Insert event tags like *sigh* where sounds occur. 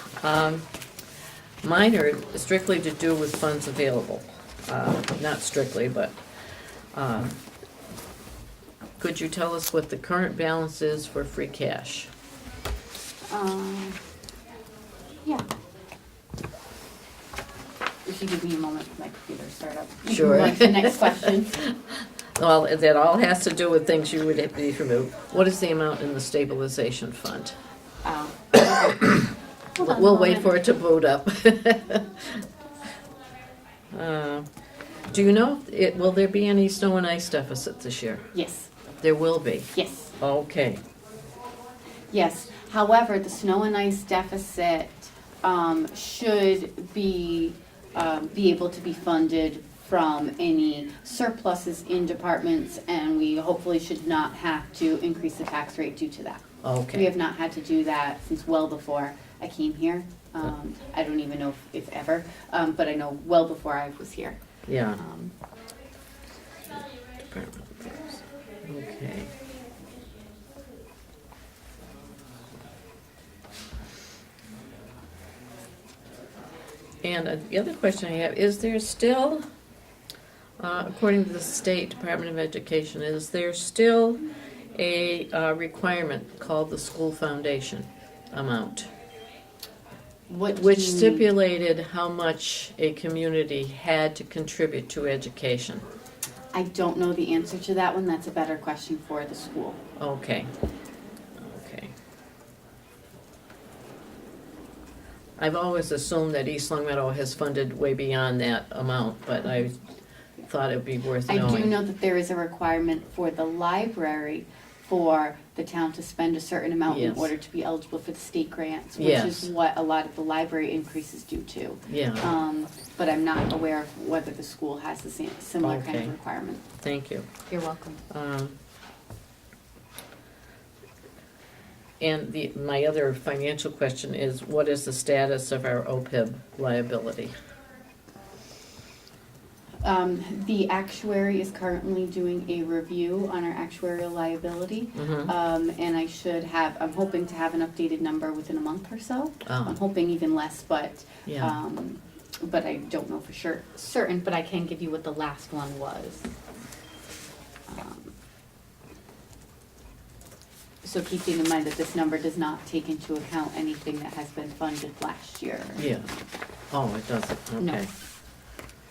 Um, Mine are strictly to do with funds available. Uh, Not strictly, but um, could you tell us what the current balance is for free cash? Um, yeah. If you give me a moment, my computer start up. You can Sure. go on to the next *laughs* question. Well, that all has to do with things you would have to remove. What is the amount in the stabilization fund? Um, okay. Hold on a We'll wait moment. for it to boot up. *laughs* Uh, Do you know, it- will there be any snow and ice deficit this year? Yes, There will be. yes, Okay. yes. However, the snow and ice deficit, um, should be, um, be able to be funded from any surpluses in departments, and we hopefully should not have to increase the tax rate due to that. We have Okay. not had to do that since well before I came here. Um, I don't even know if, if ever, um, but I know well before I was here. Yeah. Um, Okay. And uh, the other question I have, is there still, uh, according to the State Department of Education, is there still a uh, requirement called the school foundation amount? what do Which you mean? stipulated how much a community had to contribute to education. I don't know the answer to that one. That's a better question for the school. Okay, okay. I've always assumed that East Long Meadow has funded way beyond that amount, but I thought it'd be worth I knowing. do know that there is a requirement for the library for the town to spend a certain amount in Yes. order to be eligible for the state grants, which Yes. is what a lot of the library increases due to. Yeah, Um, but I'm not aware of whether the school has the same, similar kind Okay. of requirement. thank you. You're welcome. Um, And the, my other financial question is, what is the status of our OPEB liability? Um, the actuary is currently doing a review on our actuarial liability. Mhm. Um, and I should have, I'm hoping to have an updated number within a month or so. I'm Oh, hoping even less, but, yeah, um, but I don't know for sure, certain, but I can give you what the last one was. Um, So keeping in mind that this number does not take into account anything that has been funded last year. yeah. Oh, it doesn't, No. okay.